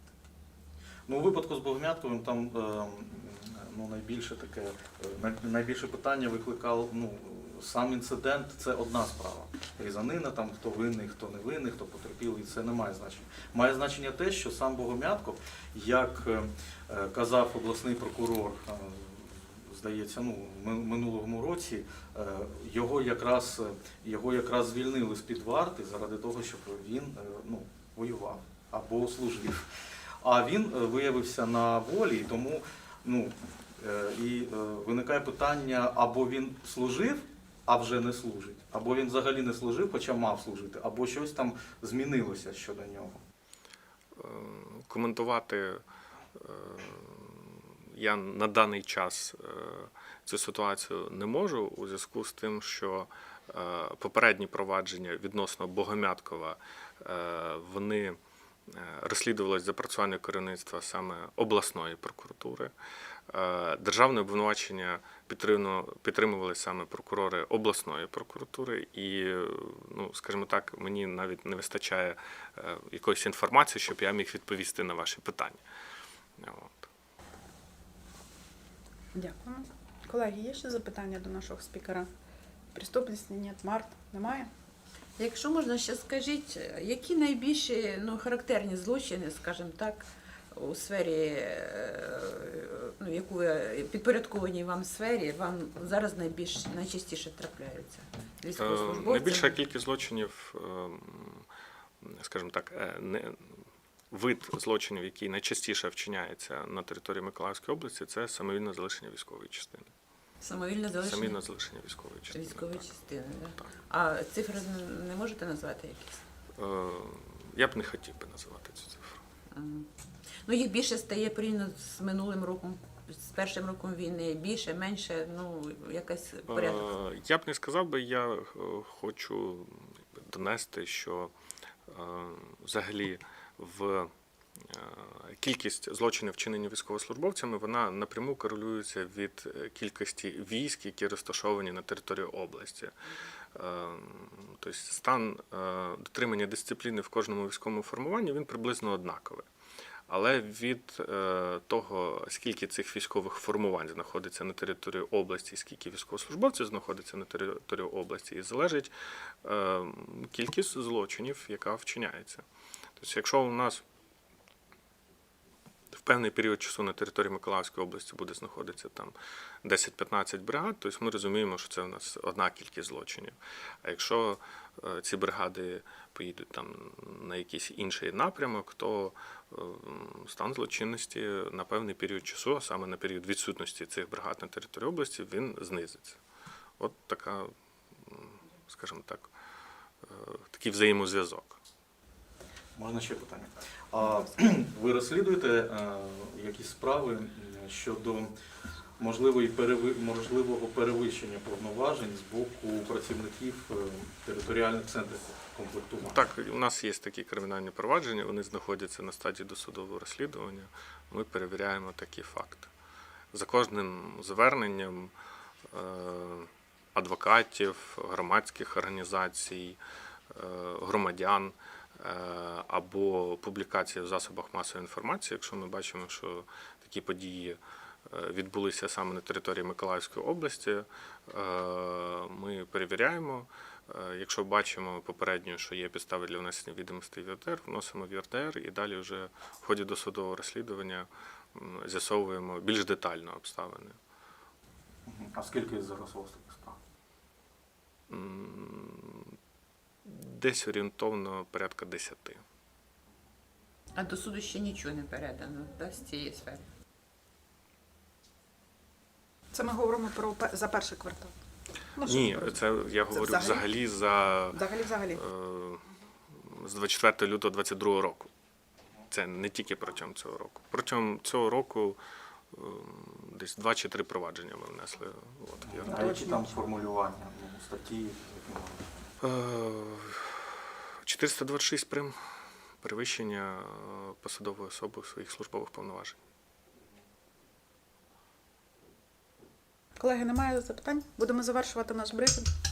Ну, у випадку з Богомятковим там е, ну, найбільше таке, е, найбільше питання викликав ну, сам інцидент це одна справа. Різанина, там хто винний, хто не винний, хто потерпілий, це не має значення. Має значення те, що сам Богомятков, як е, казав обласний прокурор, е, здається, ну, минулому році, е, його якраз, його якраз звільнили з-під варти заради того, щоб він е, ну, воював або служив. А він е, виявився на волі, тому ну, і виникає питання, або він служив, а вже не служить, або він взагалі не служив, хоча мав служити, або щось там змінилося щодо нього. Коментувати я на даний час е, цю ситуацію не можу у зв'язку з тим, що е, попередні провадження відносно Богомяткова е, вони розслідувалися за процесуальне керівництва саме обласної прокуратури. Державне обвинувачення підтримували саме прокурори обласної прокуратури, і, ну, скажімо так, мені навіть не вистачає якоїсь інформації, щоб я міг відповісти на ваші питання. Дякую. Колеги, є ще запитання до нашого спікера? Преступності ні, март немає? Якщо можна ще скажіть, які найбільші ну, характерні злочини, скажімо так, у сфері, е, ну, яку ви підпорядкованій вам сфері, вам зараз найбільш найчастіше трапляються? Е, Військовослужбовці? Найбільша кількість злочинів, ем, скажімо так, е, не, вид злочинів, який найчастіше вчиняється на території Миколаївської області, це самовільне залишення військової частини. Самовільне залишення самі залишення військової частини. військової так. частини. Да? Так. А цифри не- можете назвати якісь? Е, Я б не хотів би називати цю цифру. Ага. Ну, їх більше стає порівняно з минулим роком, з першим роком війни. Більше, менше, ну, якась порядок. Е, Я б не сказав би, я е, хочу донести, що е, взагалі в е, кількість злочинів, вчинені військовослужбовцями, вона напряму корелюється від е, кількості військ, які розташовані на території області. Е, Тобто стан дотримання дисципліни в кожному військовому формуванні він приблизно однаковий. Але від того, скільки цих військових формувань знаходиться на території області, скільки військовослужбовців знаходиться на території області, і залежить кількість злочинів, яка вчиняється. Тобто, якщо у нас в певний період часу на території Миколаївської області буде знаходитися там 10-15 бригад, тобто ми розуміємо, що це у нас одна кількість злочинів. А якщо е, ці бригади поїдуть там на якийсь інший напрямок, то е, стан злочинності на певний період часу, а саме на період відсутності цих бригад на території області, він знизиться. От така, скажімо так, е, такий взаємозв'язок. Можна ще питання. А ви розслідуєте е, якісь справи щодо можливої можливого перевищення повноважень з боку працівників е, територіальних центрів комплектування? Так, у нас є такі кримінальні провадження, вони знаходяться на стадії досудового розслідування. Ми перевіряємо такі факти. За кожним зверненням е, адвокатів, громадських організацій, громадян або публікації в засобах масової інформації, якщо ми бачимо, що такі події е, відбулися саме на території Миколаївської області, е, ми перевіряємо. Е, Якщо бачимо попередньо, що є підстави для внесення відомостей в ЄРДР, вносимо в ЄРДР і далі вже в ході досудового розслідування з'ясовуємо більш детально обставини. А скільки зараз у вас таких справ? Десь орієнтовно порядка 10. А до суду ще нічого не передано да, з цієї сфери. Це ми говоримо про пе- за перший квартал. Ну, що Ні, про- це я говорю взагалі? взагалі за взагалі взагалі. е, з 24 лютого 22 року. Це не тільки протягом цього року. Протягом цього року е, десь два чи три провадження ми внесли. От, ЄРДР. А які там формулювання ну, статті? які? Е, 426 прим. Перевищення е, посадової особи своїх службових повноважень. Колеги, немає запитань? Будемо завершувати наш брифінг.